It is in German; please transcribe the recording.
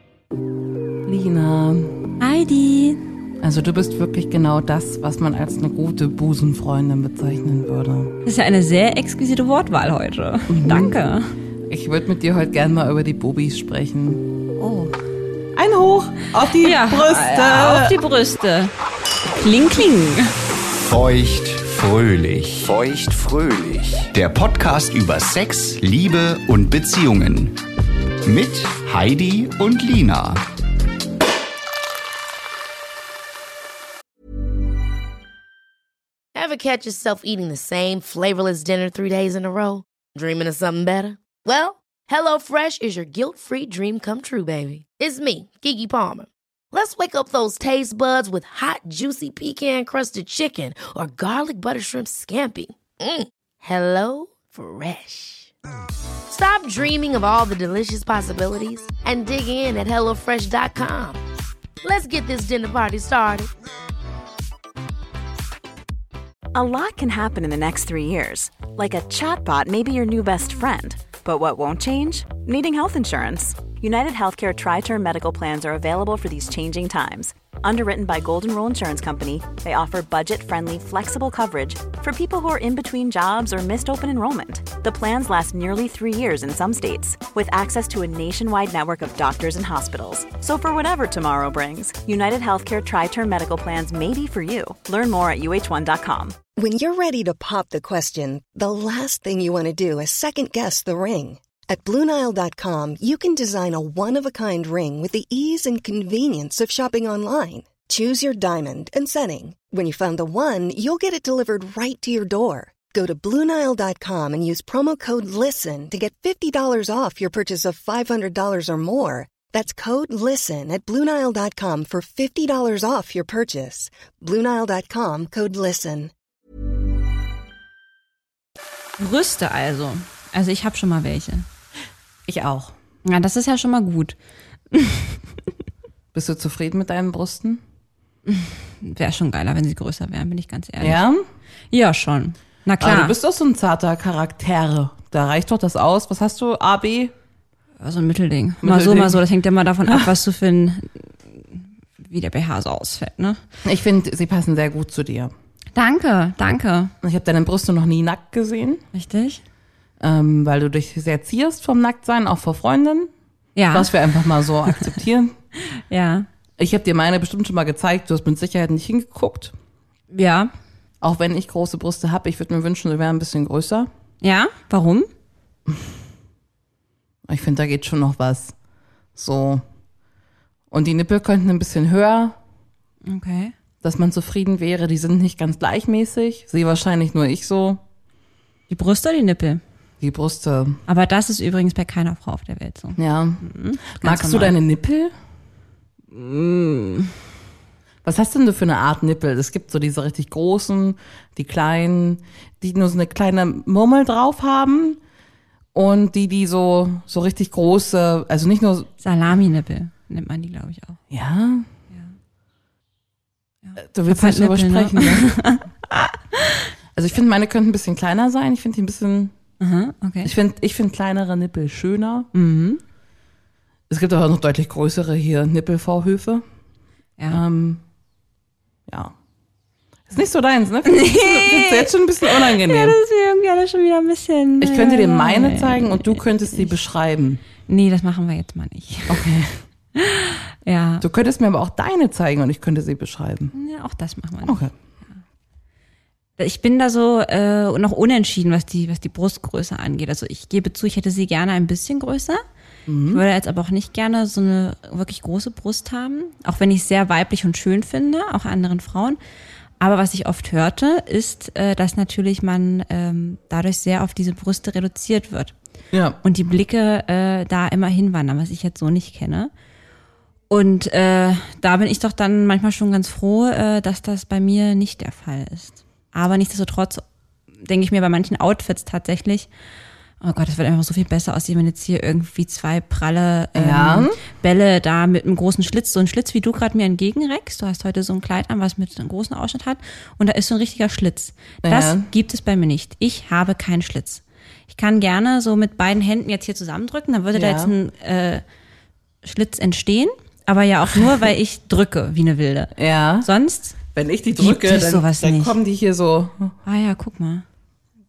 Lina, Heidi. also du bist wirklich genau das, was man als eine gute Busenfreundin bezeichnen würde. Das ist ja eine sehr exquisite Wortwahl heute. Mhm. Danke. Ich würde mit dir heute gern mal über die Bubis sprechen. Oh. Ein Hoch auf die Ja, Brüste. auf die Brüste. Kling, kling. Feuchtfröhlich. Feuchtfröhlich. Der Podcast über Sex, Liebe und Beziehungen. Mit Heidi und Lina. Ever catch yourself eating the same flavorless dinner three days in a row? Dreaming of something better? Well, HelloFresh is your guilt-free dream come true, baby. It's me, Gigi Palmer. Let's wake up those taste buds with hot, juicy pecan-crusted chicken or garlic butter shrimp scampi. Mm. Hello Fresh. Stop dreaming of all the delicious possibilities and dig in at HelloFresh.com. Let's get this dinner party started. A lot can happen in the next three years. Like a chatbot may be your new best friend. But what won't change? Needing health insurance. United Healthcare Tri Term Medical Plans are available for these changing times. Underwritten by Golden Rule Insurance Company, they offer budget friendly, flexible coverage for people who are in between jobs or missed open enrollment. The plans last nearly three years in some states, with access to a nationwide network of doctors and hospitals. So, for whatever tomorrow brings, United Healthcare Tri Term Medical Plans may be for you. Learn more at uh1.com. When you're ready to pop the question, the last thing you want to do is second guess the ring. At Bluenile.com, you can design a one of a kind ring with the ease and convenience of shopping online. Choose your diamond and setting. When you find the one, you'll get it delivered right to your door. Go to Bluenile.com and use promo code LISTEN to get $50 off your purchase of $500 or more. That's code LISTEN at Bluenile.com for $50 off your purchase. Bluenile.com code LISTEN. Brüste also. Also ich habe schon mal welche. Ich auch. Ja, das ist ja schon mal gut. Bist du zufrieden mit deinen Brüsten? Wäre schon geiler, wenn sie größer wären, bin ich ganz ehrlich. Ja. Ja, schon. Na Aber klar. du bist doch so ein zarter Charakter. Da reicht doch das aus. Was hast du? A, B? so ein Mittelding. Mal so, Mittelding. Ah. mal so. Das hängt ja immer davon ab, was du für ein, wie der BH so ausfällt, ne? Ich finde, sie passen sehr gut zu dir. Danke, danke. Ich habe deine Brüste noch nie nackt gesehen, Richtig? ähm, weil du dich sehr zierst vom Nacktsein, auch vor Freundinnen. Ja. Was wir einfach mal so akzeptieren. ja. Ich habe dir meine bestimmt schon mal gezeigt. Du hast mit Sicherheit nicht hingeguckt. Ja. Auch wenn ich große Brüste habe, ich würde mir wünschen, sie wären ein bisschen größer. Ja? Warum? Ich finde, da geht schon noch was. So. Und die Nippel könnten ein bisschen höher, Okay. dass man zufrieden wäre. Die sind nicht ganz gleichmäßig. Sehe wahrscheinlich nur ich so. Die Brüste oder die Nippel? Die Brüste. Aber das ist übrigens bei keiner Frau auf der Welt so. Ja. Magst du normal. deine Nippel? Was hast denn du für eine Art Nippel? Es gibt so diese richtig großen, die kleinen, die nur so eine kleine Murmel drauf haben und die, die so, so richtig große, also nicht nur, Salami-Nippel nennt man die, glaube ich, auch. ja. Äh, Du willst Hab nicht halt drüber Nippel, sprechen, ne? Also ich finde, meine könnten ein bisschen kleiner sein. Ich finde die ein bisschen Aha, okay. Mhm. Ich finde ich find kleinere Nippel schöner. Es gibt aber noch deutlich größere hier Nippelvorhöfe. Ja. Ähm, ja. Ist nicht so deins, ne? Nee. Findest du jetzt schon ein bisschen unangenehm. ist mir irgendwie alles schon wieder ein bisschen. ich könnte dir meine zeigen und du könntest sie beschreiben. Nee, das machen wir jetzt mal nicht. Okay. Ja. Du könntest mir aber auch deine zeigen und ich könnte sie beschreiben. ja auch das machen wir nicht. Okay. Ich bin da so äh, noch unentschieden, was die, was die Brustgröße angeht. Also ich gebe zu, ich hätte sie gerne ein bisschen größer. Ich würde jetzt aber auch nicht gerne so eine wirklich große Brust haben, auch wenn ich es sehr weiblich und schön finde, auch anderen Frauen. Aber was ich oft hörte, ist, äh, dass natürlich man ähm, dadurch sehr auf diese Brüste reduziert wird Ja. und die Blicke äh, da immer hinwandern, was ich jetzt so nicht kenne. Und äh, da bin ich doch dann manchmal schon ganz froh, äh, dass das bei mir nicht der Fall ist. Aber nichtsdestotrotz denke ich mir bei manchen Outfits tatsächlich, Oh Gott, das wird einfach so viel besser aussehen, wenn jetzt hier irgendwie zwei pralle ähm, Ja. Bälle da mit einem großen Schlitz, so ein Schlitz, wie du gerade mir entgegenreckst. Du hast heute so ein Kleid an, was mit einem großen Ausschnitt hat. Und da ist so ein richtiger Schlitz. Das Ja. gibt es bei mir nicht. Ich habe keinen Schlitz. Ich kann gerne so mit beiden Händen jetzt hier zusammendrücken, dann würde da Ja. jetzt ein äh, Schlitz entstehen. Aber ja auch nur, weil ich drücke wie eine Wilde. Ja. Sonst Wenn ich die Gibt drücke, es dann, sowas dann nicht? kommen die hier so. Ah ja, guck mal.